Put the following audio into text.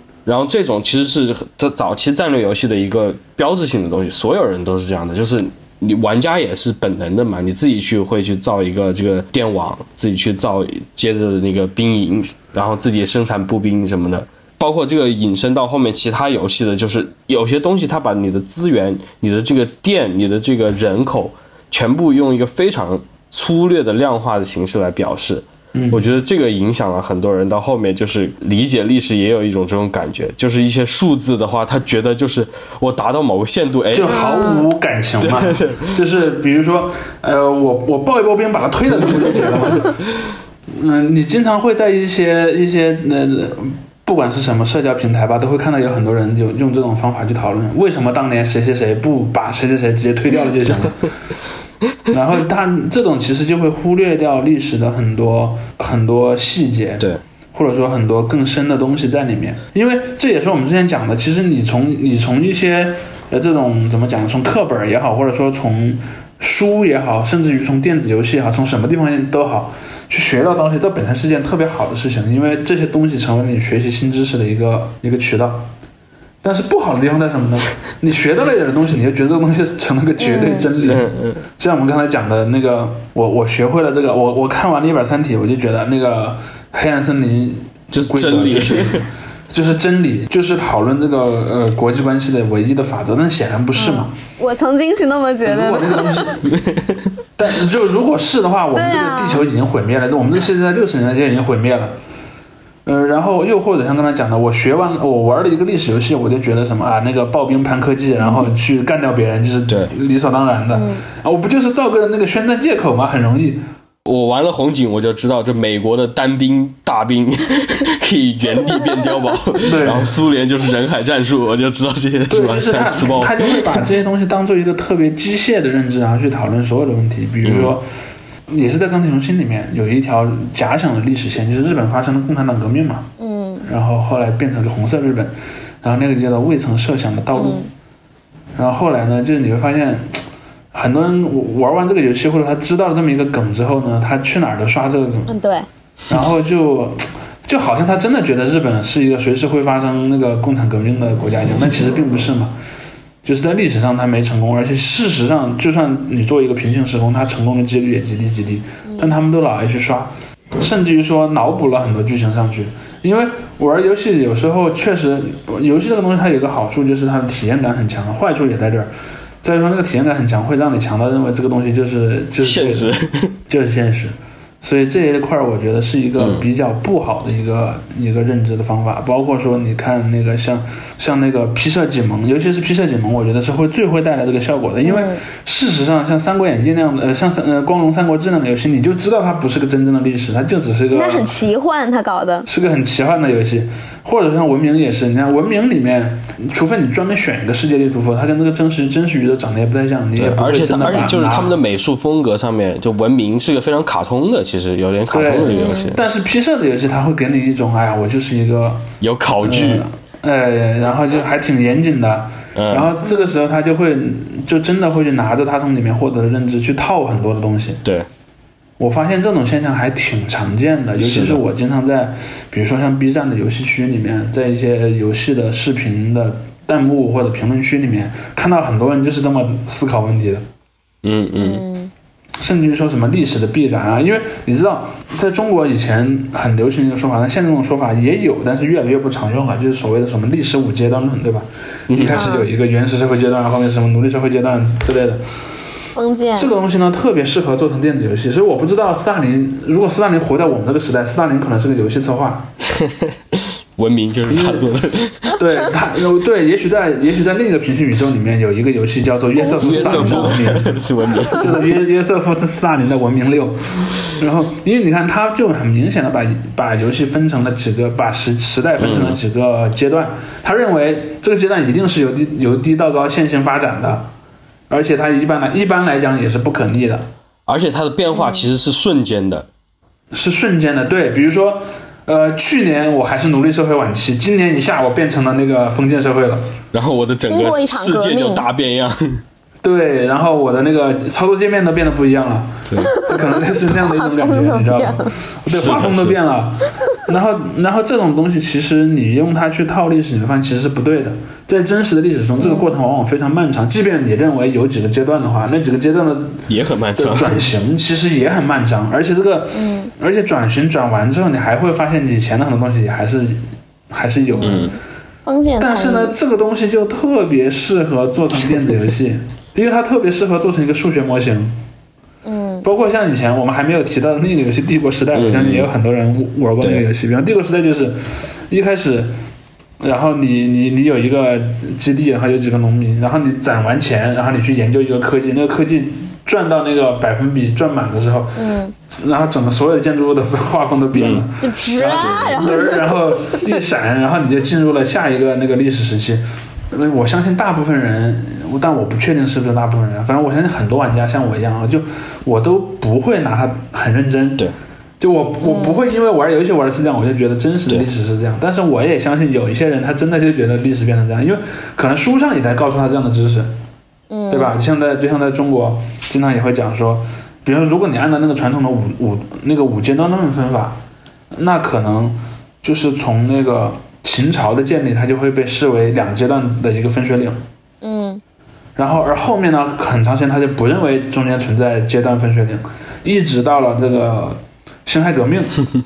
然后这种其实是这早期战略游戏的一个标志性的东西，所有人都是这样的，就是你玩家也是本能的嘛，你自己去会去造一个这个电网，自己去造接着那个兵营，然后自己生产步兵什么的。包括这个引申到后面其他游戏的，就是有些东西它把你的资源、你的这个店、你的这个人口，全部用一个非常粗略的量化的形式来表示。嗯我觉得这个影响了很多人，到后面就是理解历史也有一种这种感觉，就是一些数字的话，他觉得就是我达到某个限度，哎，就毫无感情嘛， 就是比如说，呃，我我抱一抱兵把他推了，这不就结了吗？ 嗯，你经常会在一些一些呃，不管是什么社交平台吧，都会看到有很多人有用这种方法去讨论，为什么当年谁谁谁不把谁谁谁直接推掉了就行了。 然后他这种其实就会忽略掉历史的很多很多细节，对，或者说很多更深的东西在里面。因为这也是我们之前讲的，其实你从你从一些呃这种怎么讲，从课本儿也好，或者说从书也好，甚至于从电子游戏也好，从什么地方都好，去学到东西，这本身是件特别好的事情，因为这些东西成为你学习新知识的一个一个渠道。但是不好的地方在什么呢？你学到了一点东西，你就觉得这个东西成了个绝对真理。就像我们刚才讲的那个，我我学会了这个，我我看完了一本《三体》，我就觉得那个黑暗森林就是规则真理就。是就是真理，就是讨论这个呃国际关系的唯一的法则，但显然不是嘛。我曾经是那么觉如得果的。那个东西， 但就如果是的话，我们这对个啊地球已经毁灭了，我们这个世界在六十年代就已经毁灭了。呃，然后又或者像刚才讲的，我学完我玩了一个历史游戏，我就觉得什么啊，那个暴兵攀科技，然后去干掉别人，就是对理所当然的。嗯啊，我不就是造个那个宣战借口吗？很容易。我玩了红警，我就知道这美国的单兵大兵 可以原地变碉堡， 对然后苏联就是人海战 术，我就知道这些对是，吧？就是他三次包，他就会把这些东西当做一个特别机械的认知，然后去讨论所有的问题。比如说，也是在《钢铁雄心》里面有一条假想的历史线，就是日本发生了共产党革命嘛，嗯，然后后来变成了红色日本，然后那个就叫做未曾设想的道路。然后后来呢，就是你会发现，很多人玩完这个游戏或者他知道了这么一个梗之后呢，他去哪儿都刷这个梗，嗯，对，然后就就好像他真的觉得日本是一个随时会发生那个共产革命的国家一样，但其实并不是嘛。就是在历史上他没成功，而且事实上，就算你做一个平行时空，他成功的几率也极低极低。但他们都老爱去刷，甚至于说脑补了很多剧情上去。因为玩游戏有时候确实，游戏这个东西它有一个好处就是它的体验感很强，坏处也在这儿。再说那个体验感很强，会让你强到认为这个东西就是就是现对的实，就是现实。所以这一块儿，我觉得是一嗯个比较不好的一个、一个认知的方法。包括说，你看那个像像那个批射启蒙，尤其是批射启蒙，我觉得是会最会带来这个效果的。因嗯为嗯事实上，像《三国演义》那样的，呃，像三呃《光荣三国志》那样的游戏，你就知道它不是个真正的历史，它就只是个那很奇幻，他搞的。是个很奇幻的游戏，或者像文明也是，你看文明里面，除非你专门选一个世界地图它跟这个真实真实宇宙长得也不太像，你也不而会且真它的而把且就是拿他们的美术风格上面，就文明是个非常卡通的，其实有点卡通的一个游戏，但是 P 社的游戏，它会给你一种，哎呀，我就是一个有考据，呃呃，然后就还挺严谨的。嗯然后这个时候他就会就真的会去拿着他从里面获得的认知去套很多的东西。对，我发现这种现象还挺常见的，尤其是是的我经常在，比如说像 B 站的游戏区里面，在一些游戏的视频的弹幕或者评论区里面，看到很多人就是这么思考问题的。嗯嗯，甚至于说什么历史的必然啊，因为你知道，在中国以前很流行一个说法，但现在这种说法也有，但是越来越不常用了，就是所谓的什么历史五阶段论，对吧？一开始有一个原始社会阶段，后面什么奴隶社会阶段之类的。封建这个东西呢，特别适合做成电子游戏，所以我不知道斯大林，如果斯大林活在我们这个时代，斯大林可能是个游戏策划，文明就是他做的，对他，有对，也许在也许在另一个平行宇宙里面有一个游戏叫做约瑟夫约 斯大瑟林的文明。夫是 文明，就是约约瑟夫斯大林的《文明六》，然后因为你看，他就很明显的把把游戏分成了几个，把时时代分成了几个阶段。他认为这个阶段一定是由低由低到高线性发展的，而且它一般来一般来讲也是不可逆的，而且它的变化其实是瞬间的，是瞬间的。对，比如说，呃，去年我还是奴隶社会晚期，今年一下我变成了那个封建社会了。然后我的整经过个一场世界革命就大变样，对，然后我的那个操作界面都变得不一样了，对， 可能类似那样的一种感画风觉，都你知道变吧了？对，是的画风都是的变了。然后，然后这种东西其实你用它去套历史，你会发现其实是不对的。在真实的历史中，嗯这个过程往往非常漫长。即便你认为有几个阶段的话，那几个阶段的也很漫的长，转型其实也很漫长，而且这个，嗯而且转型转完之后，你还会发现你以前的很多东西也还是还是有的。嗯，封建但是统呢，一，这个东西就特别适合做成电子游戏，因为它特别适合做成一个数学模型。嗯，包括像以前我们还没有提到的另一个游戏《帝国时代》，嗯我相信也有很多人玩过那个游戏。比方《帝国时代》就是一开始，然后你你你有一个基地，然后有几个农民，然后你攒完钱，然后你去研究一个科技，那个科技赚到那个百分比赚满的时候，嗯，然后整个所有的建筑物的 画风都变了。就直啊，然后嘚儿然后一闪，然后你就进入了下一个那个历史时期。呃我相信大部分人，我但我不确定是不是大部分人啊，反正我相信很多玩家像我一样啊，就我都不会拿它很认真。对，就我我不会因为玩游戏玩的是这样，我就觉得真实的对历史是这样。但是我也相信有一些人，他真的就觉得历史变成这样，因为可能书上也在告诉他这样的知识。嗯，对吧？像在就像在中国，经常也会讲说，比如说如果你按照那个传统的五五那个五阶段论分法，那可能就是从那个秦朝的建立，它就会被视为两阶段的一个分水岭。嗯，然后而后面呢，很长时间他就不认为中间存在阶段分水岭，一直到了这个辛亥革命，